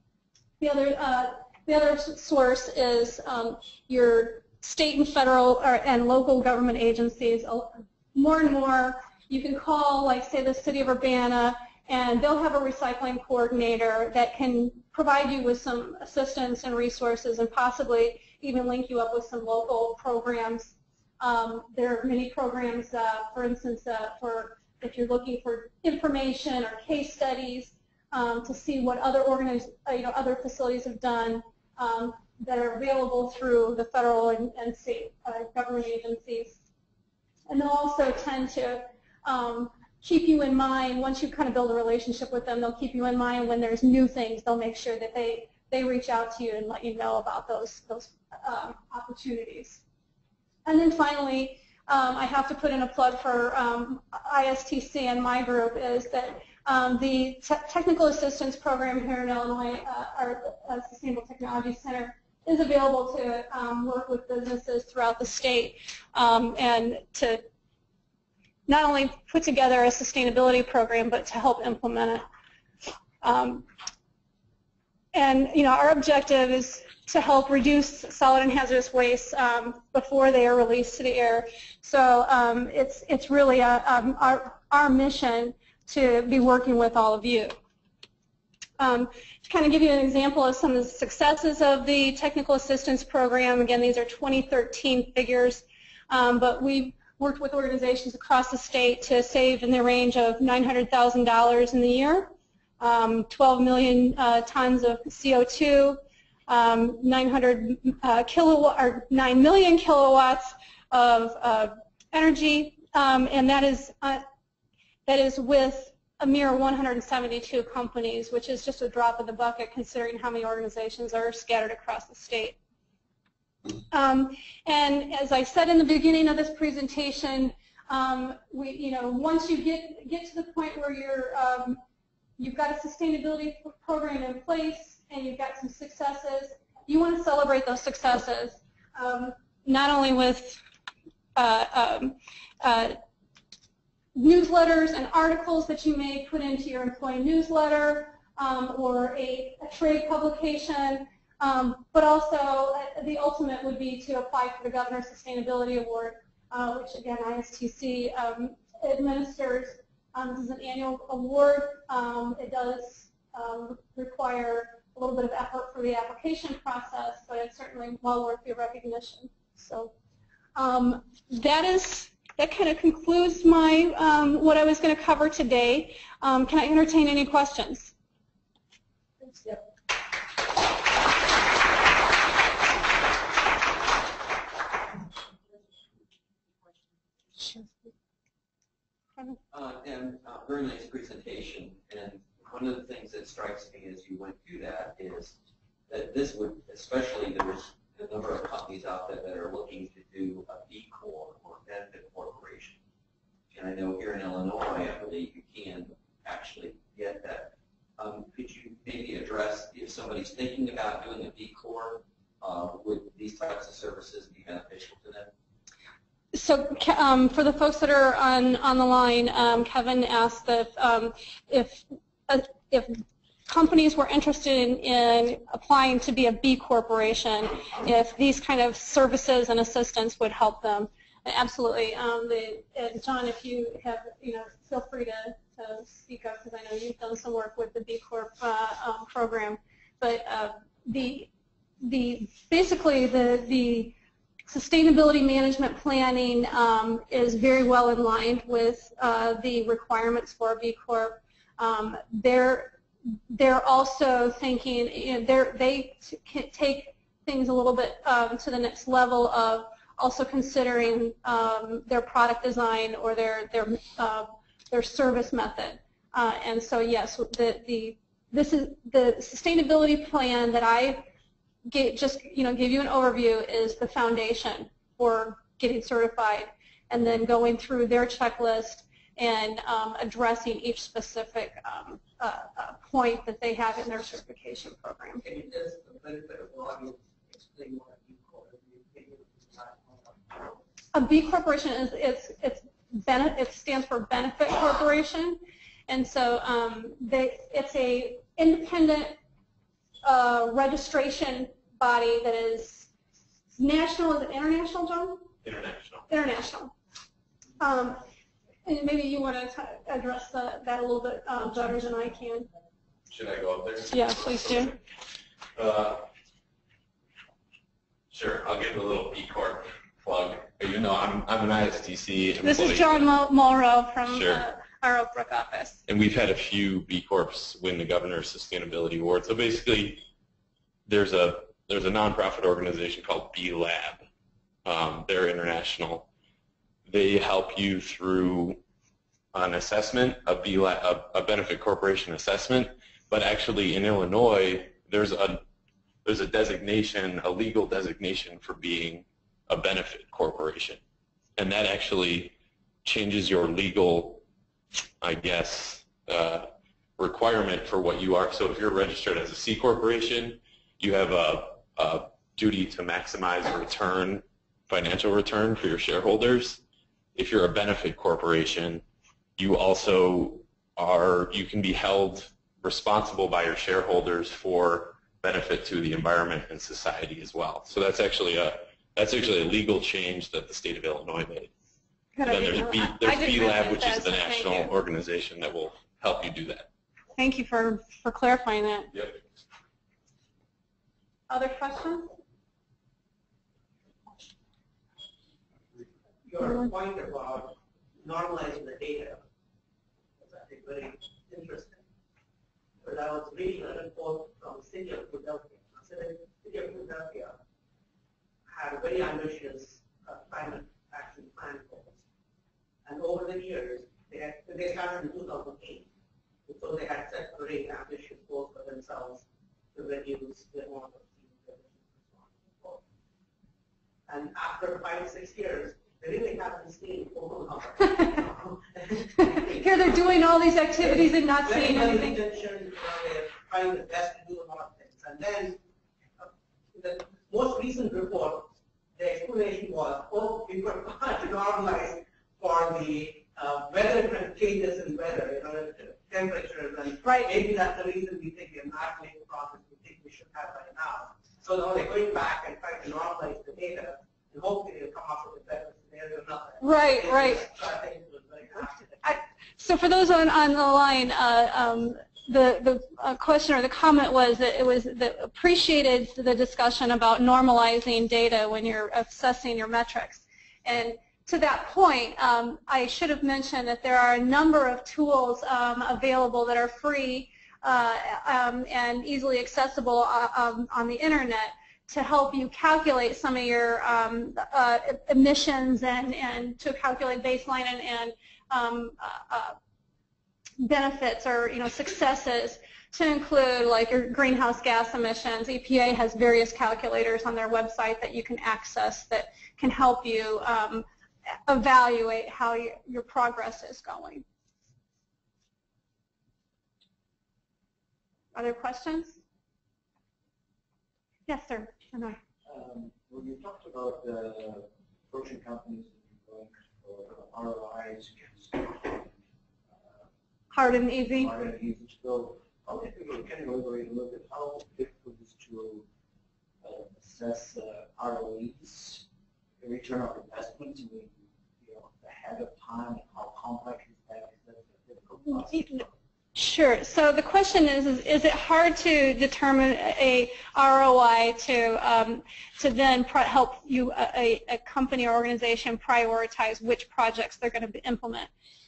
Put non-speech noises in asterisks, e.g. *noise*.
the other uh, the other source is um, your state and federal or, and local government agencies. More and more, you can call, like say the city of Urbana, and they'll have a recycling coordinator that can provide you with some assistance and resources and possibly even link you up with some local programs. Um, there are many programs, uh, for instance, uh, for if you're looking for information or case studies um, to see what other organiz uh, you know, other facilities have done um, that are available through the federal and, and state uh, government agencies. And they'll also tend to um, keep you in mind, once you kind of build a relationship with them, they'll keep you in mind when there's new things. They'll make sure that they, they reach out to you and let you know about those, those um, opportunities. And then finally, um, I have to put in a plug for um, ISTC and my group is that um, the te technical assistance program here in Illinois, uh, our uh, Sustainable Technology Center, is available to um, work with businesses throughout the state um, and to not only put together a sustainability program, but to help implement it. Um, and you know, our objective is to help reduce solid and hazardous waste um, before they are released to the air. So um, it's it's really a, um, our our mission to be working with all of you. Um, to kind of give you an example of some of the successes of the technical assistance program, again, these are 2013 figures, um, but we've worked with organizations across the state to save in the range of $900,000 in the year, um, 12 million uh, tons of CO2, um, 900 uh, kilowatt or 9 million kilowatts of uh, energy, um, and that is uh, that is with a mere 172 companies, which is just a drop in the bucket considering how many organizations are scattered across the state. Um, and as I said in the beginning of this presentation, um, we, you know, once you get get to the point where you're um, you've got a sustainability program in place and you've got some successes, you want to celebrate those successes, um, not only with uh, um, uh, newsletters and articles that you may put into your employee newsletter um, or a, a, trade publication, um, but also uh, the ultimate would be to apply for the Governor's Sustainability Award, uh, which again ISTC um, administers. Um, this is an annual award. Um, it does um, require a little bit of effort for the application process, but it's certainly well worth the recognition. So that is that kind of concludes my um, what I was going to cover today. Um, can I entertain any questions? Uh, and uh, very nice presentation. And one of the things that strikes me as you went through that is that this would, especially there's a number of companies out there that are looking to do a B Corp or benefit corporation. And I know here in Illinois, I believe you can actually get that. Um, could you maybe address if somebody's thinking about doing a B Corp, uh, would these types of services be beneficial to them? So um, for the folks that are on, on the line, um, Kevin asked if, um, if, uh, if companies were interested in, in, applying to be a B corporation, if these kind of services and assistance would help them. Absolutely. Um, the, John, if you have, you know, feel free to, to speak up because I know you've done some work with the B Corp uh, um, program. But uh, the, the, basically the, the sustainability management planning um, is very well in line with uh, the requirements for B Corp. Um, they're they're also thinking, you know, they take things a little bit um, to the next level of also considering um, their product design or their their uh, their service method. Uh, and so yes, the the this is the sustainability plan that I get, just you know give you an overview is the foundation for getting certified, and then going through their checklist and um, addressing each specific um, uh, uh, point that they have in their certification program. A B corporation is it's it's it stands for benefit corporation, and so um, they it's a independent uh, registration body that is national. Is it international, John? International. International. Um, and maybe you want to address the, that a little bit um, better than I can. Should I go up there? Yeah, please do. Uh, sure, I'll give a little B Corp plug. Even though I'm, I'm an ISTC employee. This is John Mulrow from sure. uh, our Oak Brook office. And we've had a few B Corps win the Governor's Sustainability Award. So basically, there's a there's a nonprofit organization called B Lab. Um, they're international they help you through an assessment, a B Lab, a benefit corporation assessment, but actually in Illinois, there's a there's a designation, a legal designation for being a benefit corporation, and that actually changes your legal, I guess, uh, requirement for what you are. So if you're registered as a C corporation, you have a, a duty to maximize return, financial return for your shareholders if you're a benefit corporation, you also are, you can be held responsible by your shareholders for benefit to the environment and society as well. So that's actually a that's actually a legal change that the state of Illinois made. Good then idea. there's B, I- I there's B Lab, which is the national you. organization that will help you do that. Thank you for, for clarifying that. Yep. Other questions? Your point about normalizing the data was, I think, very interesting. But I was reading a report from the city of Philadelphia. So the city of Philadelphia had a very ambitious uh, climate action plan goals. And over the years, they had, they started in 2008. So they had set a very ambitious goals for themselves to reduce the amount of CO2 emissions and so on and so forth. And after five, six years, they really haven't seen number. *laughs* Here they're doing all these activities and not seeing anything. they're trying the best to do a lot of things. And then, uh, the most recent report, the explanation was, oh, we were *laughs* to normalize for the uh, weather changes in weather, you know, temperatures, and Right. maybe that's the reason we think we're not making the progress we think we should have by now. So now they're going back and trying to normalize the data, and hopefully they'll come up with a better scenario than that. Right, right. So I think it was very positive. So for those on, on the line, uh, um, the, the uh, question or the comment was that it was that appreciated the discussion about normalizing data when you're assessing your metrics. And to that point, um, I should have mentioned that there are a number of tools um, available that are free uh, um, and easily accessible uh, um, on the internet to help you calculate some of your um, uh, emissions and, and to calculate baseline and, and um, uh, uh, benefits or you know successes to include like your greenhouse gas emissions. EPA has various calculators on their website that you can access that can help you evaluate how you, your progress is going. Other questions? Yes, sir. Anand. Um, When you talked about the approaching companies and going for ROIs uh, Hard and easy. hard and easy to go, how can you elaborate a little bit how difficult it is to uh, assess uh, ROEs, the return on investment, I mean, you ahead of time, and how complex is that? Is that a difficult process? Sure. So the question is, is, is it hard to determine a ROI to um, to then help you a, a company or organization prioritize which projects they're going to implement?